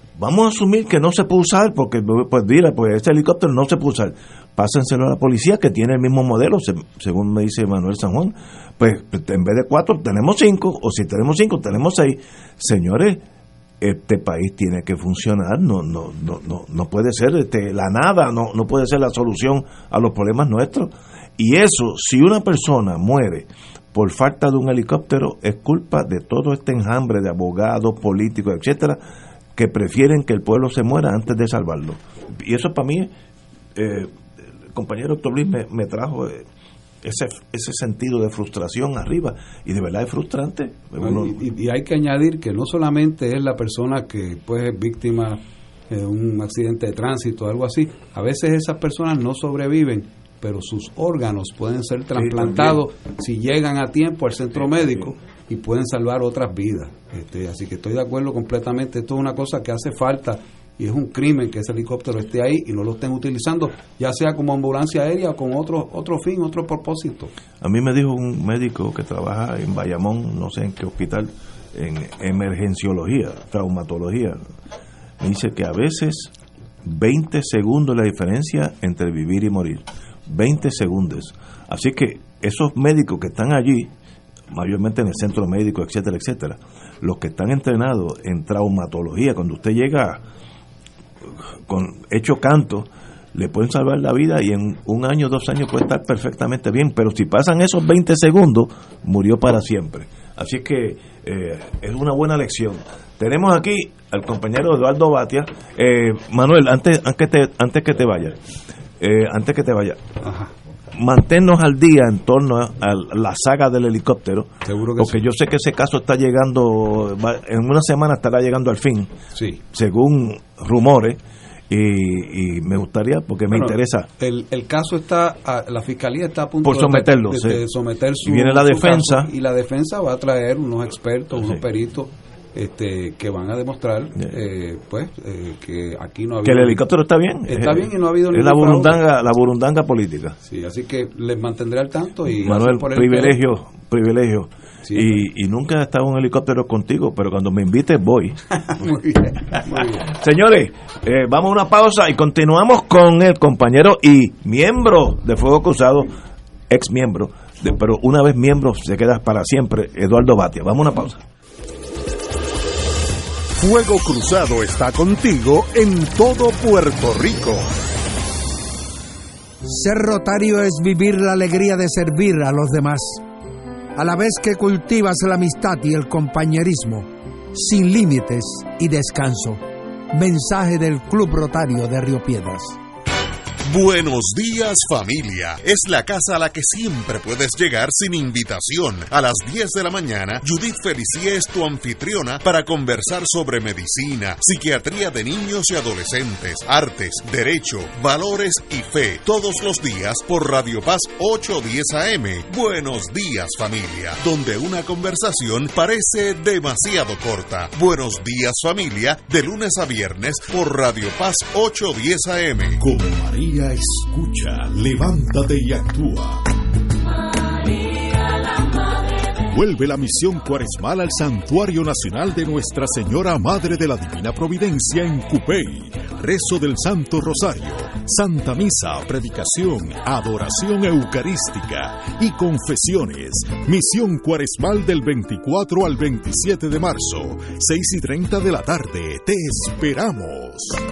Vamos a asumir que no se puede usar porque, pues mira, pues ese helicóptero no se puede usar. Pásenselo a la policía que tiene el mismo modelo, según me dice Manuel San Juan. Pues en vez de cuatro tenemos cinco, o si tenemos cinco tenemos seis. Señores, este país tiene que funcionar, no, no, no, no, no puede ser este, la nada, no, no puede ser la solución a los problemas nuestros. Y eso, si una persona muere por falta de un helicóptero, es culpa de todo este enjambre de abogados, políticos, etcétera, que prefieren que el pueblo se muera antes de salvarlo. Y eso para mí, eh, compañero Luis me, trajo eh, ese, ese sentido de frustración arriba, y de verdad es frustrante. y, hay que añadir que no solamente es la persona que pues, es víctima de un accidente de tránsito o algo así, a veces esas personas no sobreviven, pero sus órganos pueden ser trasplantados si llegan a tiempo al centro médico y pueden salvar otras vidas. Este, así que estoy de acuerdo completamente. Esto es una cosa que hace falta y es un crimen que ese helicóptero esté ahí y no lo estén utilizando, ya sea como ambulancia aérea o con otro, otro fin, otro propósito. A mí me dijo un médico que trabaja en Bayamón, no sé en qué hospital, en emergenciología, traumatología, me dice que a veces 20 segundos la diferencia entre vivir y morir. 20 segundos. Así que esos médicos que están allí, mayormente en el centro médico, etcétera, etcétera, los que están entrenados en traumatología, cuando usted llega con hecho canto, le pueden salvar la vida y en un año, dos años puede estar perfectamente bien, pero si pasan esos 20 segundos, murió para siempre. Así que eh, es una buena lección. Tenemos aquí al compañero Eduardo Batia. Eh, Manuel, antes, antes, te, antes que te vayas, eh, antes que te vaya, manténnos al día en torno a, la saga del helicóptero, porque yo sé que ese caso está llegando, en una semana estará llegando al fin, sí. según rumores. Y, me gustaría, porque me interesa. El, el caso está, la fiscalía está a punto por someterlo, de, someter su. Y viene la defensa. y la defensa va a traer unos expertos, unos peritos este, que van a demostrar eh, pues eh, que aquí no ha habido que el helicóptero está bien. Está bien y no ha habido es la burundanga la burundanga política. Sí así que les mantendré al tanto y Manuel privilegio privilegio. Y, nunca he estado en un helicóptero contigo pero cuando me invites voy. Muy bien, muy bien. señores eh, vamos a una pausa y continuamos con el compañero y miembro de Fuego Cruzado ex miembro pero una vez miembro se queda para siempre Eduardo Batia. Vamos a una pausa Fuego Cruzado está contigo en todo Puerto Rico. Ser rotario es vivir la alegría de servir a los demás, a la vez que cultivas la amistad y el compañerismo, sin límites y descanso. Mensaje del Club Rotario de Río Piedras. Buenos días familia. Es la casa a la que siempre puedes llegar sin invitación. A las 10 de la mañana, Judith Felicie es tu anfitriona para conversar sobre medicina, psiquiatría de niños y adolescentes, artes, derecho, valores y fe. Todos los días por Radio Paz 810 AM. Buenos días familia. Donde una conversación parece demasiado corta. Buenos días familia. De lunes a viernes por Radio Paz 810 AM. Con María escucha, levántate y actúa. Vuelve la misión cuaresmal al Santuario Nacional de Nuestra Señora Madre de la Divina Providencia en Cupey. Rezo del Santo Rosario, Santa Misa, predicación, adoración eucarística y confesiones. Misión cuaresmal del 24 al 27 de marzo, 6 y 30 de la tarde. Te esperamos.